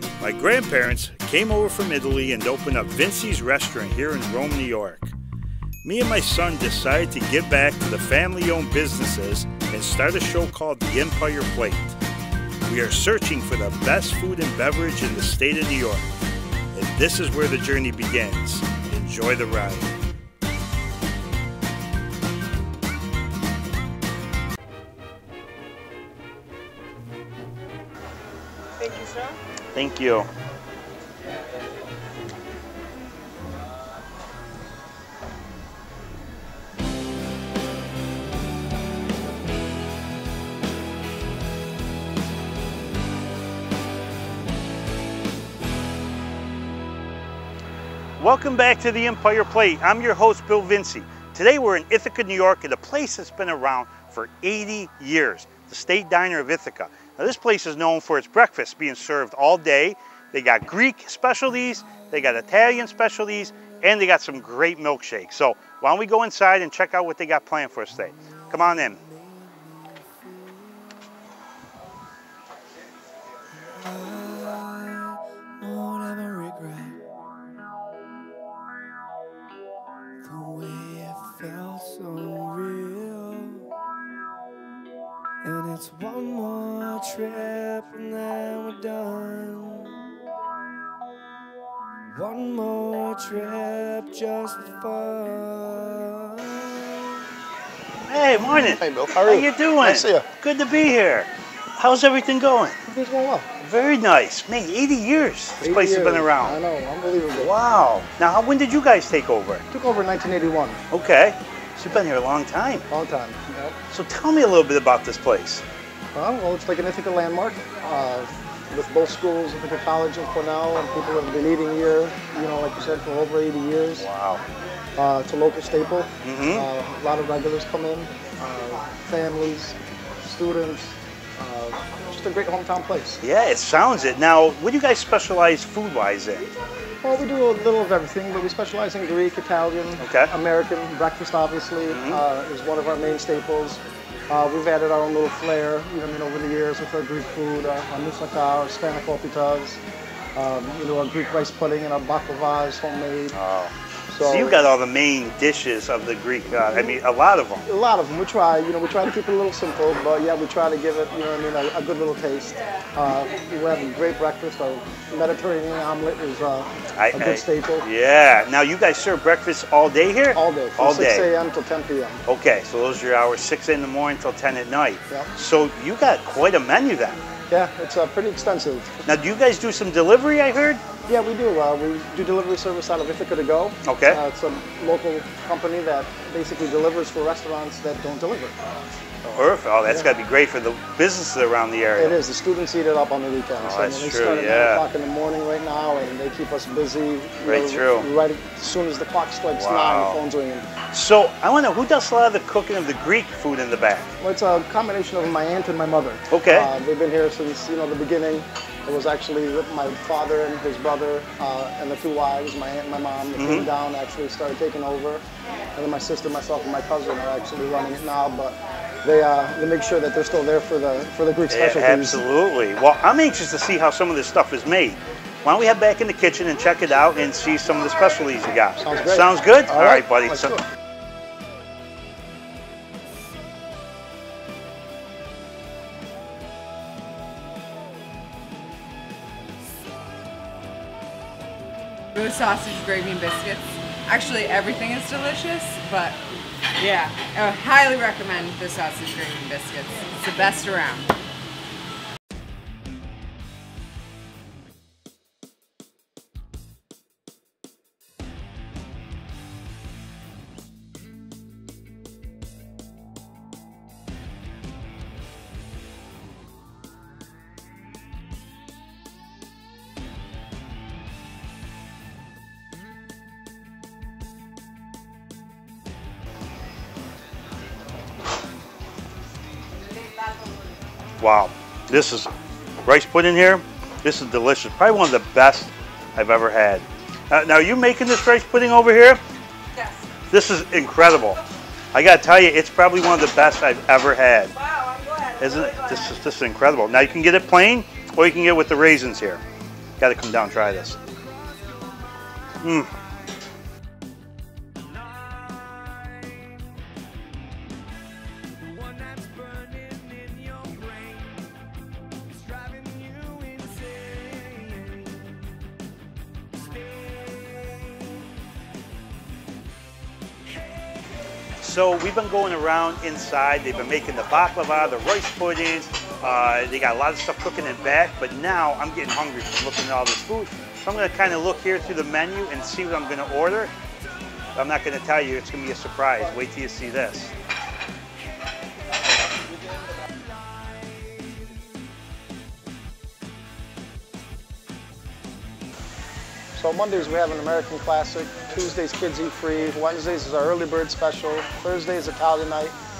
My grandparents came over from Italy and opened up Vinci's restaurant here in Rome, New York. Me and my son decided to give back to the family owned businesses and start a show called The Empire Plate. We are searching for the best food and beverage in the state of New York. And this is where the journey begins. Enjoy the ride. Thank you. Welcome back to the Empire Plate. I'm your host, Bill Vinci. Today we're in Ithaca, New York, at a place that's been around for 80 years, the State Diner of Ithaca. Now this place is known for its breakfast being served all day. They got Greek specialties, they got Italian specialties, and they got some great milkshakes. So why don't we go inside and check out what they got planned for us today. Come on in. It's one more trip and then we're done. One more trip just for fun. Hey, morning. Hey, Bill. How How are you you? doing? Nice to see you. Good to be here. How's everything going? Everything's going well. Very nice. Man, 80 years this 80 place has been around. I know, unbelievable. Wow. Now, how- when did you guys take over? Took over in 1981. Okay. So you've been here a long time. Long time. Yep. So tell me a little bit about this place. Well, it's like an Ithaca landmark uh, with both schools, Ithaca College and Cornell, and people have been eating here, you know, like you said, for over 80 years. Wow. Uh, it's a local staple. Mhm. Uh, a lot of regulars come in, uh, families, students. Uh, just a great hometown place. Yeah, it sounds it. Now, what do you guys specialize food-wise in? Well, we do a little of everything, but we specialize in Greek, Italian, Okay. American. Breakfast, obviously, uh, is one of our main staples. Uh, we've added our own little flair, you know, I mean, over the years with our Greek food, our, our moussaka, our um, you know, our Greek rice pudding and our baklavas, homemade. Oh. So, So you got all the main dishes of the Greek, uh, I mean, a lot of them. a lot of them. We try, you know, we try to keep it a little simple, but yeah, we try to give it, you know, what I mean, a, a good little taste. Uh, we're having great breakfast. Our Mediterranean omelet is uh, I- a good I- staple. Yeah. Now, you guys serve breakfast all day here? All day, from All 6 day. a.m. till 10 p.m. Okay, so those are your hours, 6 in the morning till 10 at night. Yep. So you got quite a menu then. Yeah, it's uh, pretty extensive. Now, do you guys do some delivery, I heard? Yeah, we do. Uh, we do delivery service out of Ithaca to Go. Okay. Uh, it's a local company that basically delivers for restaurants that don't deliver. Perfect. Oh, that's Yeah. got to be great for the businesses around the area. It is. The students eat it up on the weekends. Oh, that's mean, they true, start at yeah. 9 o'clock in the morning right now, and they keep us busy. you Right through. Right as soon as the clock strikes Wow. 9, the phone's ringing. So I want to know who does a lot of the cooking of the Greek food in the back? Well, it's a combination of my aunt and my mother. Okay. Uh, they've been here since you know the beginning. It was actually my father and his brother uh, and the two wives, my aunt and my mom, that Mm-hmm. came down actually started taking over, and then my sister, myself, and my cousin are actually running it now. But they uh, they make sure that they're still there for the for the Greek Yeah, specialties. absolutely. Well, I'm anxious to see how some of this stuff is made. Why don't we head back in the kitchen and check it out and see some of the specialties you got? Sounds great. Sounds good? All All right, right, buddy. The sausage gravy and biscuits. Actually, everything is delicious, but yeah, I highly recommend the sausage gravy and biscuits. It's the best around. Wow, this is rice pudding here. This is delicious. Probably one of the best I've ever had. Uh, now, are you making this rice pudding over here? Yes. This is incredible. I gotta tell you, it's probably one of the best I've ever had. Wow, I'm glad. Isn't it? This is, this is incredible. Now you can get it plain or you can get it with the raisins here. Got to come down and try this. Mmm. So we've been going around inside. They've been making the baklava, the rice puddings. Uh, they got a lot of stuff cooking in back, but now I'm getting hungry from looking at all this food. So I'm gonna kind of look here through the menu and see what I'm gonna order. I'm not gonna tell you, it's gonna be a surprise. Wait till you see this. So Mondays we have an American classic. Tuesdays kids eat free. Wednesdays is our early bird special. Thursdays Italian night.